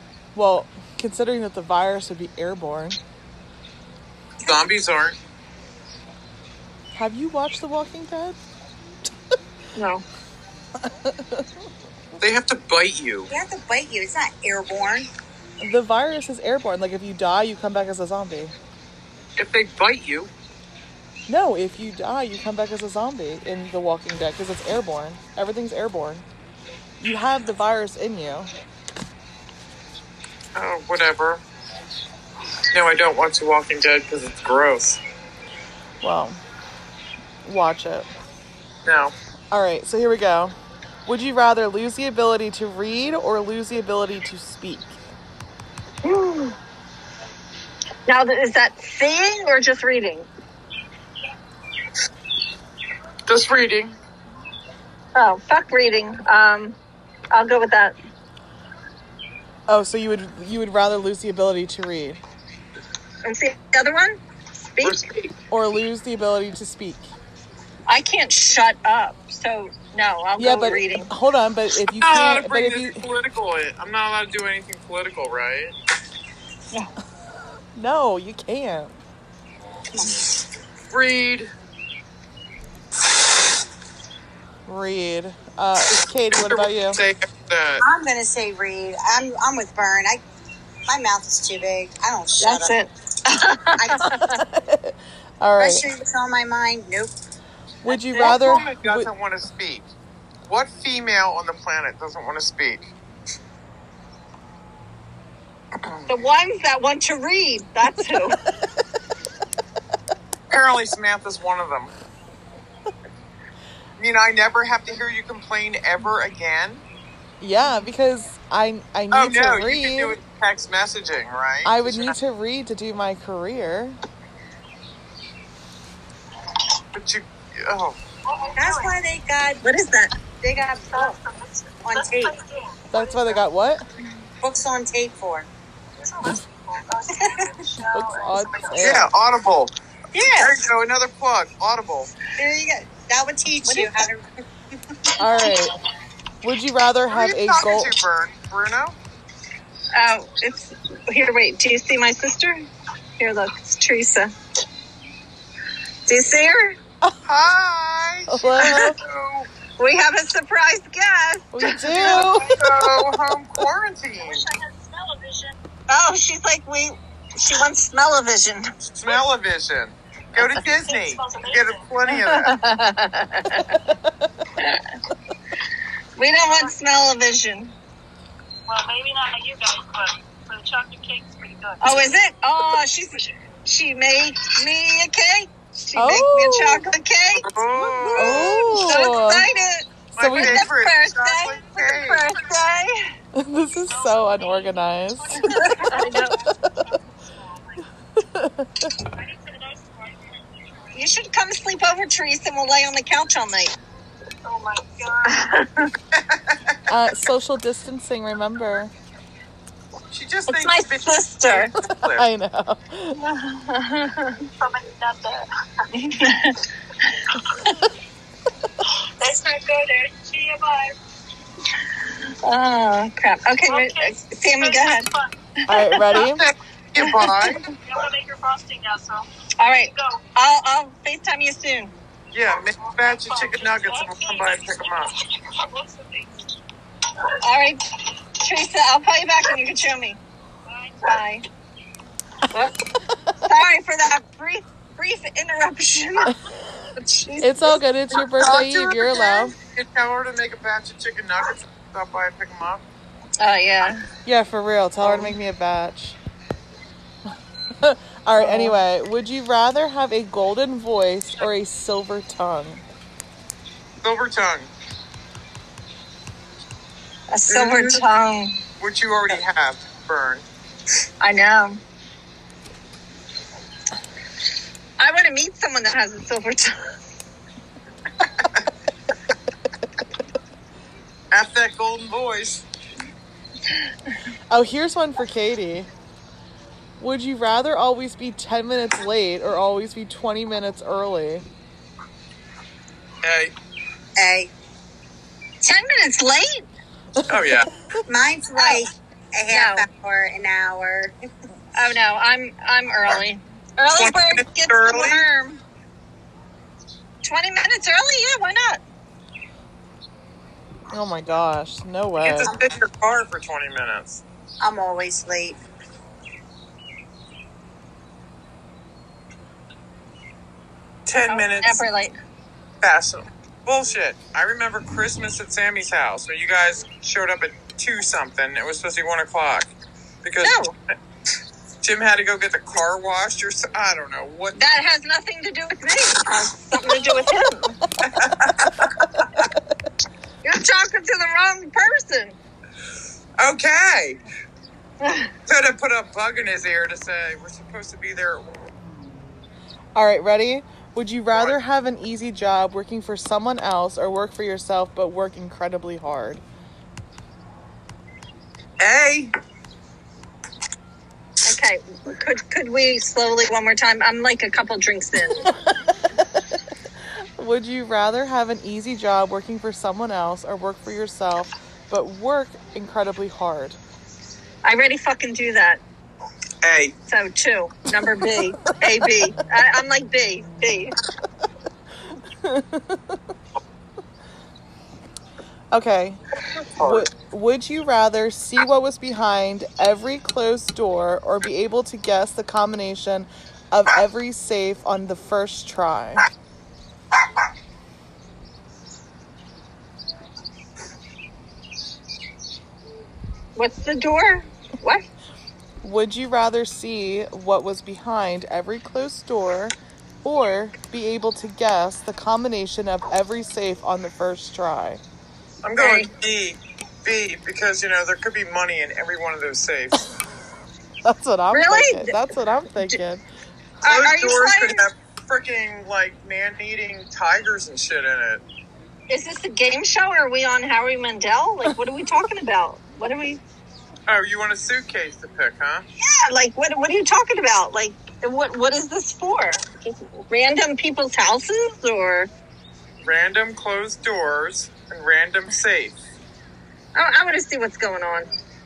Well, considering that the virus would be airborne, Zombies aren't. have you watched The Walking Dead? No. They have to bite you. They have to bite you. It's not airborne. the virus is airborne. Like if you die, you come back as a zombie. If they bite you, No, if you die, you come back as a zombie in The Walking Dead because it's airborne. Everything's airborne. You have the virus in you. oh, whatever. No, I don't watch The Walking Dead because it's gross. Well, watch it. No. All right, so here we go. Would you rather lose the ability to read or lose the ability to speak? Now, th- is that seeing or just reading? Just reading. Oh, fuck reading. Um, I'll go with that. Oh, so you would you would rather lose the ability to read And see the other one? Speak. Or speak. or lose the ability to speak? I can't shut up, so no, I'll yeah, go but reading. hold on, but if you I'm not allowed can't, to but bring if this you political. in. I'm not allowed to do anything political, right? no, you can't. Read. Read, uh, Kate. What about you? Say that. I'm gonna say read. I'm I'm with Burn. I my mouth is too big. I don't shut That's up. it. I, All right. pressure is on my mind. Nope. Would you What rather? woman would- doesn't want to speak? What female on the planet doesn't want to speak? The ones that want to read, that's who. Apparently, Samantha's one of them. I mean, I never have to hear you complain ever again. Yeah, because I I need Oh no, to you can do it read. in text messaging, right? I would need to read to do my career. But you, oh, That's why they got what is that? they got books on tape. That's why they got what Books on tape for. books on yeah. sale. Audible. There Yeah. you go, another plug. Audible. There you go. That would teach you how to. All right. Would you rather Who are have you a talking gold? to, Bern? Bruno? Oh, it's here. Wait, do you see my sister? Here, look, it's Teresa. Do you see her? Hi. Oh. Hello? Hello. We have a surprise guest. We do. Hello, home um, quarantine. Oh, she's like we. She wants smell-o-vision. Smell-o-vision. Go to Disney. Get a plenty of that. We don't want smell-o-vision. Well, maybe not you guys, but for the chocolate cake's pretty good. Oh, is it? Oh, she's she made me a cake. She Oh. made me a chocolate cake. I'm Oh, so Oh, excited! my so we, It's a favorite birthday. chocolate It's a cake. birthday. this is so unorganized. I know. You should come sleep over, Teresa, and we'll lay on the couch all night. Oh my god. Uh, social distancing. Remember. She just It's thinks my bitch sister. is clear. I know. From another. Let's not go there. See you, bye. Oh crap! Okay, Okay. uh, Sammy, go ahead. Fun. All right, ready? Goodbye. You want to make your frosting now, so All right, go. I'll I'll Facetime you soon. Yeah, make a batch of chicken nuggets and we'll come by and pick them up. What's the thing? All right, Teresa, I'll call you back and you can show me. Bye. Bye. Sorry for that brief brief interruption. Oh, Jeez. It's all good. It's your birthday eve. You're allowed. You tell her to make a batch of chicken nuggets and stop by and pick them up. Oh yeah. Yeah, for real. Tell her to make me a batch. All Oh. right. Anyway, would you rather have a golden voice or a silver tongue? Silver tongue, A silver tongue. which you already have, Burn. I know. I want to meet someone that has a silver tongue. F that golden voice. Oh, here's one for Katie. Would you rather always be 10 minutes late or always be 20 minutes early? Hey. Hey, Ten minutes late? Oh, yeah. mine's like a half Oh. No. hour, an hour. Oh no, I'm I'm early. Early bird gets Early? the worm. Twenty minutes early? Yeah, why not? Oh my gosh, no You way. Uh. just sit in your car for 20 minutes. I'm always late. Ten I'm minutes Never late. faster. Bullshit. I remember Christmas at Sammy's house when you guys showed up at two something. It was supposed to be one o'clock because Jim had to go get the car washed or so, I don't know what. That has nothing to do with me. It has something to do with him. You're talking to the wrong person. Okay. Could have put a bug in his ear to say we're supposed to be there. All right, ready? Would you rather Right. have an easy job working for someone else or work for yourself but work incredibly hard? A. Okay, could could we slowly one more time? I'm like a couple drinks in. Would you rather have an easy job working for someone else or work for yourself but work incredibly hard? I already fucking do that. A. So two, number B, A B. I, I'm like B, B. Okay. Would, would you rather see what was behind every closed door or be able to guess the combination of every safe on the first try? What's the door? What? Would you rather see what was behind every closed door or be able to guess the combination of every safe on the first try? I'm going B. B because you know there could be money in every one of those safes. That's what I'm Really? thinking. That's what I'm thinking. Are, Those are you doors playing? could have freaking like man-eating tigers and shit in it. Is this a game show? Or are we on Howie Mandel? Like, what are we talking about? What are we? Oh, you want a suitcase to pick, huh? Yeah, like what? What are you talking about? Like, what? What is this for? Just random people's houses, or? Random closed doors and random safe. I, I want to see what's going on.